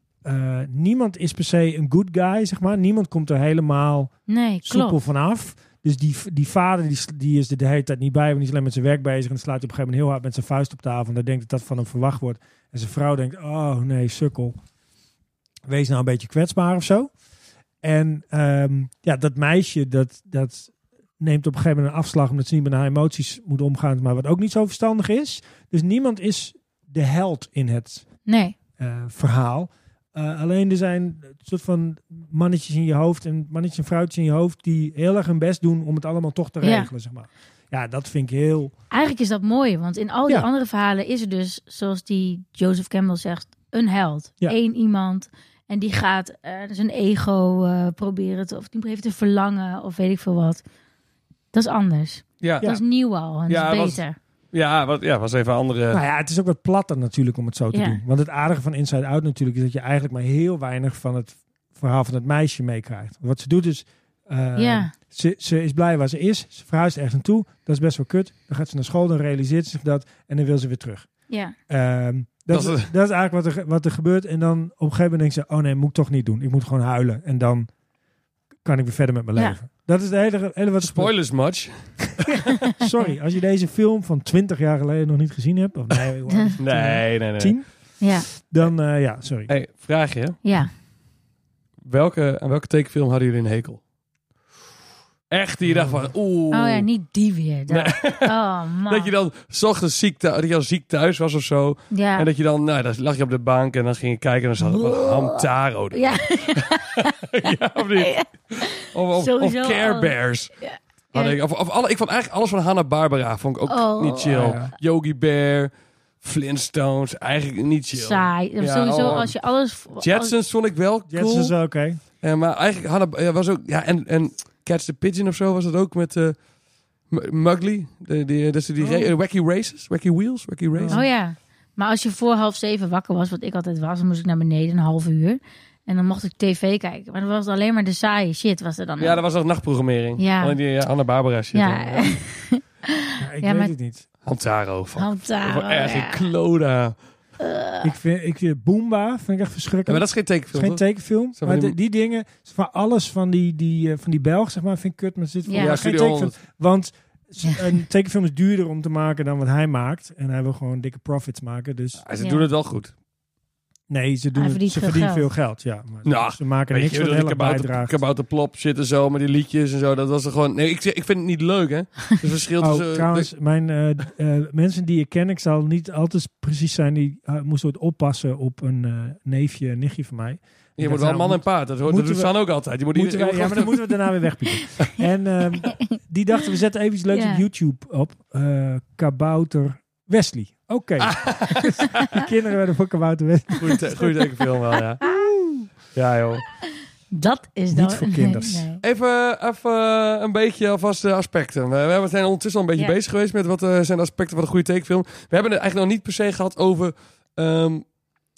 eh, niemand is per se een good guy, zeg maar. Niemand komt er helemaal Nee, soepel klopt. vanaf. Dus die, die vader die, sl- die is er de hele tijd niet bij, want die is alleen met zijn werk bezig. En dan slaat hij op een gegeven moment heel hard met zijn vuist op tafel. En dan denkt dat dat van hem verwacht wordt. En zijn vrouw denkt, oh nee, sukkel. Wees nou een beetje kwetsbaar of zo. En ehm, ja, dat meisje dat, dat neemt op een gegeven moment een afslag... omdat ze niet met haar emoties moet omgaan, maar wat ook niet zo verstandig is. Dus niemand is de held in het Nee, eh, verhaal. Eh, alleen er zijn een soort van mannetjes in je hoofd en mannetjes en vrouwtjes in je hoofd die heel erg hun best doen om het allemaal toch te Ja. regelen, zeg maar. Ja, dat vind ik heel. Eigenlijk is dat mooi, want in al die Ja. andere verhalen is er dus, zoals die Joseph Campbell zegt, een held. Ja. Eén iemand. En die gaat eh, zijn ego eh, proberen te, of die heeft een verlangen of weet ik veel wat. Dat is anders. Ja, Dat is nieuw al. En Ja, dat is was- beter. ja, wat, ja was even een andere... Nou ja, het is ook wat platter natuurlijk om het zo te Ja. doen. Want het aardige van Inside Out natuurlijk is dat je eigenlijk maar heel weinig van het verhaal van het meisje meekrijgt. Wat ze doet is, eh, Ja. ze, ze is blij waar ze is, ze verhuist ergens naartoe, dat is best wel kut. Dan gaat ze naar school, dan realiseert ze zich dat en dan wil ze weer terug. Ja. Ehm, dat, Dat is, is- dat is eigenlijk wat er, wat er gebeurt. En dan op een gegeven moment denkt ze, oh nee, moet ik toch niet doen. Ik moet gewoon huilen en dan kan ik weer verder met mijn Ja. leven. Dat is de hele, hele wat Spoilers match. Sorry, als je deze film van 20 jaar geleden nog niet gezien hebt, of nee, hoe oud is het? Nee, nee, nee. 10, Ja. dan eh, ja, sorry. Hey, vraagje. Ja. Welke, aan welke tekenfilm hadden jullie een hekel? Echt, die je dacht van, oeh. Oh ja, niet die weer. Dat. Oh man. Dat je dan 's ochtends ziek, thu- dat je dan ziek thuis was of zo. ja. En dat je dan, nou, dan lag je op de bank en dan ging je kijken en dan zat er wat Hamtaro. erin. ja. Ja, of niet? Ja. Of, of, of Sowieso Care al. Bears. Had Ja. ik, of, of alle, ik vond eigenlijk alles van Hanna-Barbera vond ik ook Oh. niet chill. Ja. Yogi Bear, Flintstones, eigenlijk niet chill. Saai. Ja, Sowieso oh. als je alles... als- Jetsons vond ik wel cool. Jets is dus wel oké. Eh, maar eigenlijk Hanna, ja, was ook... Ja, en, en Catch the Pigeon of zo was dat ook met eh, M- Mowgli. De, die, dat is die Oh. ra- eh, Wacky Races, Wacky Wheels, Wacky Races. Oh ja. Maar als je voor half zeven wakker was, wat ik altijd was, dan moest ik naar beneden een half uur. En dan mocht ik tv kijken. Maar dan was het alleen maar de saaie shit was er dan. Ja, dat was nog nachtprogrammering. Ja. Alleen die eh, Hanna-Barbera shit. Ja. eh, Ja, ik Ja, weet maar- het niet. Hamtaro. Van. Hamtaro, Echt ja. een kloda. Ik vind, ik vind Boomba vind ik echt Ja, maar verschrikkelijk. dat is geen Het is tekenfilm, geen toch? tekenfilm. van Maar die- de- die dingen, van alles van die, die, eh, van die Belg, zeg maar, vind ik kut. Maar zit voor Ja. mij Ja, geen Studio tekenfilm. Want s- een tekenfilm is duurder om te maken dan wat hij maakt. En hij wil gewoon dikke profits maken. Dus Ja, ze Ja. doen het wel goed. nee, ze, doen Hij het- verdient ze veel verdienen veel geld. geld. ja, maar Nou, ze maken Weet niks je, wat dat die heel erg kabouter, bijdraagt. kabouterplop zit en zo, maar die liedjes en zo, dat was er gewoon... Nee, ik, zeg- ik vind het niet leuk, hè. Het verschil Oh, tussen... trouwens, mijn eh, d- eh, mensen die ik ken, ik zal niet altijd precies zijn, die eh, moesten ooit oppassen op een eh, neefje, nichtje van mij. je wordt wel Nou, man en paard, dat hoort dat moeten doet we- San ook altijd. Je moet Moeten wij, iedereen... ja, maar dan moeten we daarna weer wegpiepen. en ehm, die dachten, we zetten even iets leuks Ja. op YouTube op. Eh, kabouter Wesley. Oké. die kinderen werden voor Kabouter Wesley. Goeie, te- goeie eh, tekenfilm wel, ja. Ja, joh. Dat is Niet dan... voor nee, kinders. nee. Even, even een beetje alvast de aspecten. We, we zijn ondertussen al een beetje Ja. bezig geweest met wat eh, zijn de aspecten van een goede tekenfilm. We hebben het eigenlijk nog niet per se gehad over... ehm,